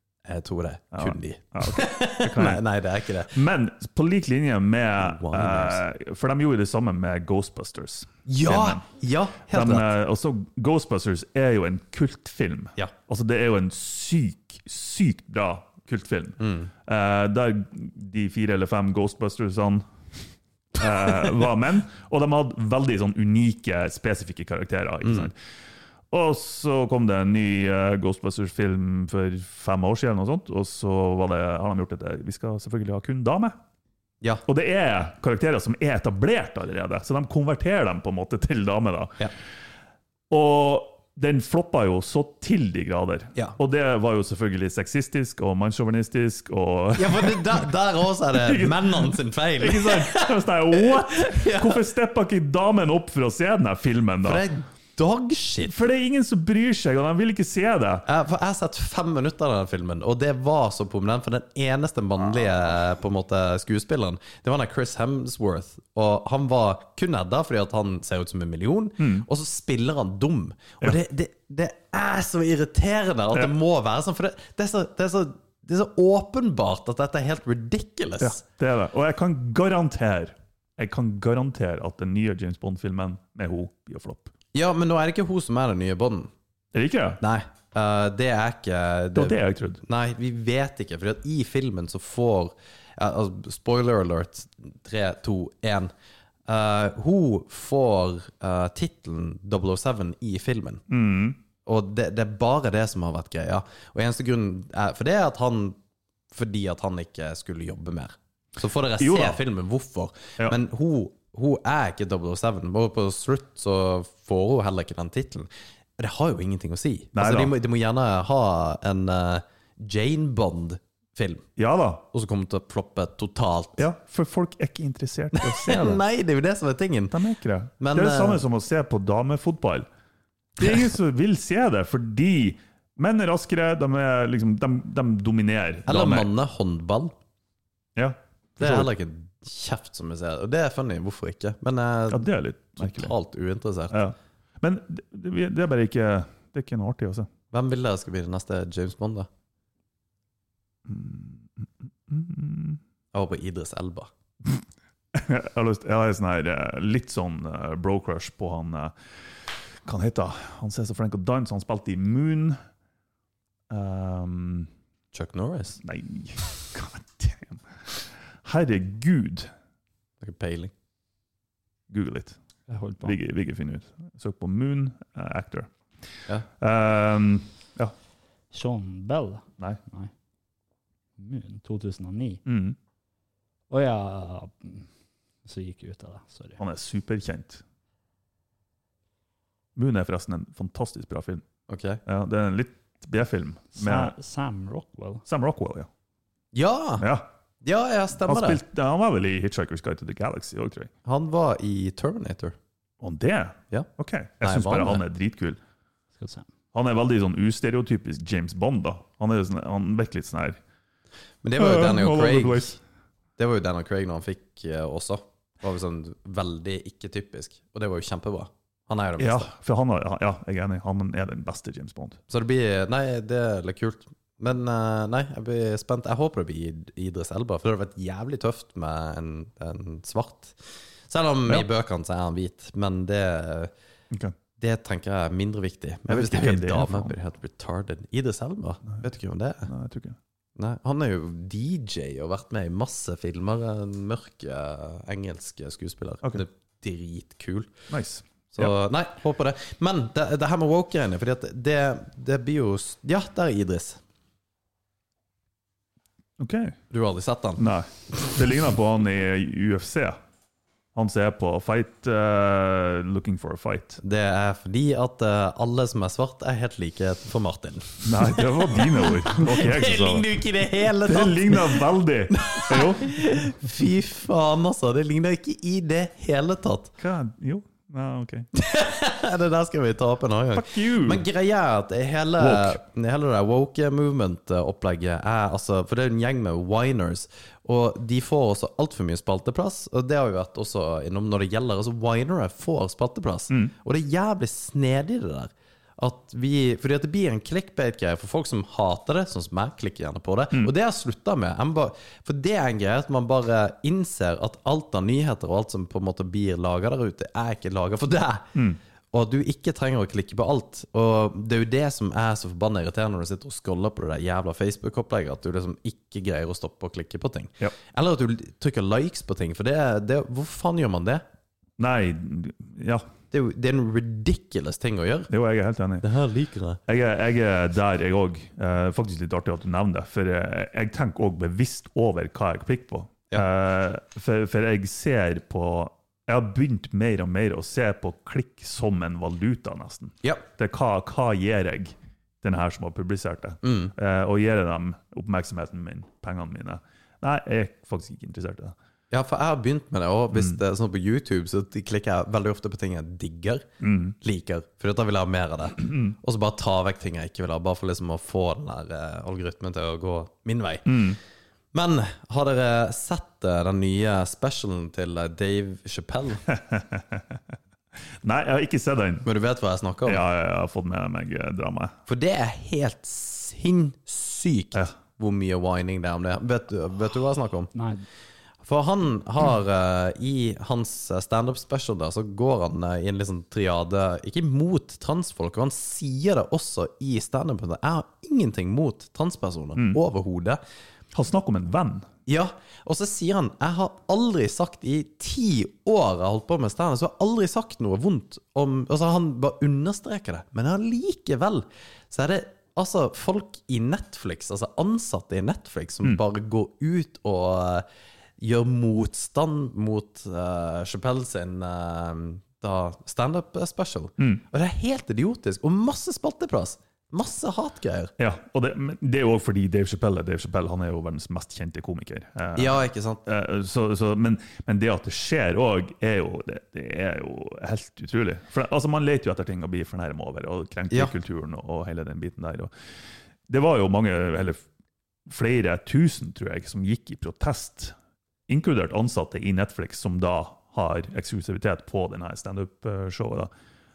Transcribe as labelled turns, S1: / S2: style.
S1: Jeg tror det. Kun de.
S2: Ja, ok. Det kan jeg-
S1: Nei, nei, det er ikke det.
S2: Men på lik linje med
S1: Wow,
S2: eh, For de gjorde det samme med Ghostbusters.
S1: Ja! ja helt
S2: De,
S1: rett.
S2: eh, også Ghostbusters er jo en kultfilm.
S1: Ja.
S2: Altså, det er jo en syk, sykt bra kultfilm.
S1: Mm.
S2: Eh, der de fire eller fem Ghostbustersene eh, var menn. Og de hadde veldig sånn unike, spesifikke karakterer.
S1: Mm.
S2: ikke sant? Og så kom det en ny eh, Ghostbusters-film for fem år siden, og, sånt, og så var det, har de gjort dette. Vi skal selvfølgelig ha kun damer.
S1: Ja.
S2: Og det er karakterer som er etablert allerede, så de konverterer dem på en måte til dame. da.
S1: Ja.
S2: Og den floppa jo så til de grader.
S1: Ja.
S2: Og det var jo selvfølgelig sexistisk og mannssjåvinistisk og
S1: ja, for det, der, der også er det mennene sin feil.
S2: Ikke sant? Jeg var sånn, What?!
S1: Ja.
S2: Hvorfor steppa ikke damen opp for å se denne filmen, da?
S1: For det er dogshit!
S2: For det er ingen som bryr seg, og de vil ikke se det.
S1: Ja, for Jeg har sett fem minutter av den filmen, og det var så prominent. For den eneste mannlige eh, på en måte, skuespilleren Det var den Chris Hemsworth. Og han var kun Edda fordi at han ser ut som en million,
S2: Hmm.
S1: og så spiller han dum. Og det, det, det er så irriterende at
S2: Ja.
S1: det må være sånn, for det, det, er så, det, er så, det er så åpenbart at dette er helt ridiculous.
S2: Ja, det er det. Og jeg kan garantere jeg kan garantere at den nye James Bond-filmen med henne blir flopp.
S1: Ja, men nå er det ikke hun som er den nye Bonden.
S2: Er det ikke det?
S1: Nei, eh, det er ikke
S2: Det var det jeg trodde.
S1: Nei, vi vet ikke. For i filmen så får eh, altså, Spoiler alert. 3, 2, 1. Eh, hun får uh, tittelen 007 i filmen.
S2: Mm.
S1: Og det, det er bare det som har vært greia. Og eneste grunnen er, For det er at han Fordi at han ikke skulle jobbe mer. Så får dere
S2: Jo
S1: se
S2: da.
S1: filmen hvorfor.
S2: Ja.
S1: Men hun, hun er ikke 007. Bare på slutt så får hun heller ikke den tittelen. Det har jo ingenting å si.
S2: Nei
S1: altså,
S2: da.
S1: de, må, de må gjerne ha en eh, Jane Bond-film,
S2: Ja da.
S1: og så kommer det til å floppe totalt.
S2: Ja, for folk er ikke interessert i å se det.
S1: Nei, det er jo det som er tingen.
S2: De er ikke det.
S1: Men,
S2: det er det
S1: eh,
S2: samme som å se på damefotball. Det er ingen som vil se det, fordi menn er raskere, de, er liksom, de, de dominerer.
S1: Eller
S2: damer.
S1: mannehåndball.
S2: Ja.
S1: Det er heller ikke en kjeft som vi ser. Og det er funny, hvorfor ikke? Men jeg
S2: ja,
S1: er
S2: det er litt merkelig.
S1: totalt uinteressert.
S2: Ja. Men det, det er bare ikke Det er ikke noe artig å se.
S1: Hvem vil dere skal bli den neste James Bond, da?
S2: Mm.
S1: Jeg håper Idris Elba.
S2: Jeg har lyst Jeg har en sånn her eh, litt sånn eh, bro-crush på han eh, Hva han heter han? Han ser så flink ut. Dans, han spilte i Moon. Um,
S1: Chuck Norris?
S2: nei God damn. Herregud.
S1: Har ikke peiling.
S2: Google litt.
S3: Jeg holder på.
S2: Vigge, Vigge finner ut. Søk på Moon eh, Actor.
S1: Ja.
S2: Um,
S3: Sean Bell?
S2: Nei.
S3: Nei. Moon 2009.
S2: mm,
S3: Å ja Så gikk jeg ut av det. Sorry.
S2: han er superkjent. Moon er forresten en fantastisk bra film.
S1: Ok.
S2: Ja, det er en litt B-film.
S3: Sa
S2: Med
S3: Sam Rockwell.
S2: Sam Rockwell, ja.
S1: Ja!
S2: ja.
S1: Ja, ja,
S2: Han,
S1: Ah, stemmer det.
S2: spilte, han var vel i Hitchhiker's Guide to the Galaxy òg, tror jeg.
S1: Han var i Terminator.
S2: Og det?
S1: Ja.
S2: Ok.
S1: Nei,
S2: Jeg syns
S1: var
S2: bare
S1: han
S2: han er dritkul.
S3: Skal vi se.
S2: Han er veldig sånn ustereotypisk James Bond, da. Han, er sånn, han virker litt sånn her
S1: Men det var jo
S2: Ja,
S1: Daniel
S2: all over the
S1: Craig
S2: place.
S1: Det var jo Daniel Craig når han fikk eh, også. Det var jo sånn veldig ikke-typisk, og det var jo kjempebra. Han er jo det
S2: Ja,
S1: beste.
S2: for han, har- ja, jeg er enig. Han er den beste James Bond.
S1: Så det blir Nei, det er litt kult. Men eh, nei, jeg blir spent. Jeg håper det blir Id- Idris Elba, for det hadde vært jævlig tøft med en, en svart. Selv om
S2: Ja.
S1: i bøkene så er han hvit, men det,
S2: Ok.
S1: det tenker jeg er mindre viktig.
S2: Jeg
S1: Men
S2: vet
S1: hvis
S2: ikke
S1: det er
S2: hvem
S1: en
S2: det er,
S1: dame,
S2: faen.
S1: blir det helt retarded. Idris Elba, vet du ikke hvem det er?
S2: Nei, jeg tror ikke det.
S1: Nei, han er jo DJ og vært med i masse filmer. En mørk eh, engelsk skuespiller.
S2: Ok.
S1: Det er dritkul.
S2: Nice.
S1: Så nei, håper det. Men det, det her med woke-greiene, fordi at det, det blir jo s- Ja, der er Idris.
S2: Ok.
S1: Du har aldri sett den?
S2: Nei. Det ligner på han i UFC. Han som er på Fight eh, Looking for a fight.
S1: Det er fordi at eh, alle som er svart, er helt like for Martin.
S2: Nei, det var dine ord. Okay, jeg,
S1: Det
S2: som sa
S1: ligner
S2: det.
S1: jo ikke i det hele
S2: det
S1: tatt!
S2: ligner veldig! Jo.
S1: Fy faen, altså. Det ligner ikke i det hele tatt.
S2: Hva? Jo. Nei, ok.
S1: Det der skal vi ta opp en annen gang.
S2: Fuck you!
S1: Men greia er at hele, hele det der woke movement-opplegget er altså For det er en gjeng med winers, og de får også altfor mye spalteplass. Og det har vi vært også innom når det gjelder. Altså, winere får spalteplass,
S2: Mm.
S1: og det er jævlig snedig, det der. At vi, fordi at det blir en clickbait-greie for folk som hater det, sånn som meg. Klikker gjerne på det.
S2: Mm.
S1: Og det har jeg slutta med. Jeg må bare- for det er en greie at man bare innser at alt av nyheter og alt som på en måte blir laga der ute, er ikke laga for deg.
S2: Mm.
S1: Og at du ikke trenger å klikke på alt. Og det er jo det som er så forbanna irriterende når du sitter og scroller på det der jævla Facebook-opplegget, at du liksom ikke greier å stoppe å klikke på ting.
S2: Ja.
S1: Eller at du trykker likes på ting, for det, det Hvor faen gjør man det?
S2: Nei, ja.
S1: Det er jo det er en ridiculous ting å gjøre.
S2: Jo, jeg er helt enig.
S1: Det her liker jeg.
S2: Jeg er, jeg er der, jeg òg. Eh, faktisk litt artig at du nevner det. For jeg, jeg tenker òg bevisst over hva jeg klikker på. Eh, for, for jeg ser på Jeg har begynt mer og mer å se på klikk som en valuta, nesten.
S1: Ja.
S2: Det er hva, hva gir jeg den her som har publisert det? Eh, og gir jeg dem oppmerksomheten min, pengene mine? Nei, jeg er faktisk ikke interessert i det.
S1: Ja, for jeg har begynt med det, og hvis
S2: Mm.
S1: det er sånn på YouTube, så klikker jeg veldig ofte på ting jeg digger,
S2: Mm.
S1: liker, for da vil jeg ha mer av det. Og så bare ta vekk ting jeg ikke vil ha, bare for liksom å få den der eh, algoritmen til å gå min vei.
S2: Mm.
S1: Men har dere sett eh, den nye specialen til eh, Dave Chappelle?
S2: Nei, jeg har ikke sett den.
S1: Men du vet hva jeg snakker om?
S2: Ja, jeg har fått med meg eh, dramaet.
S1: For det er helt sinnssykt
S2: Ja.
S1: hvor mye whining det er om det. Vet, du- vet du hva jeg snakker om?
S3: Nei.
S1: For han har eh, i hans eh, standup special der, så går han eh, i en liksom triade Ikke mot transfolk, og han sier det også i standupen. Jeg har ingenting mot transpersoner overhodet.
S2: Han snakker om en venn.
S1: Ja, og så sier han Jeg har aldri sagt i ti år jeg har holdt på med standup, så har jeg aldri sagt noe vondt om Altså, han bare understreker det, men allikevel så er det altså folk i Netflix, altså ansatte i Netflix, som bare går ut og eh, gjør motstand mot uh, Chappelle sin eh, da standup special. Og det er helt idiotisk, og masse spalteplass. Masse hatgreier.
S2: Ja, og det, men det er jo også fordi Dave Chappelle er Dave Chappelle. Han er jo verdens mest kjente komiker. Eh,
S1: Ja, ikke sant?
S2: eh, Så, så, men, men det at det skjer òg, er, jo- det, det er jo helt utrolig. For, altså, man leter jo etter ting å bli fornærma over, og krenke
S1: Ja.
S2: kulturen og, og hele den biten der. Og det var jo mange, eller flere tusen, tror jeg, som gikk i protest, inkludert ansatte i Netflix, som da har eksklusivitet på denne standup-showet. da.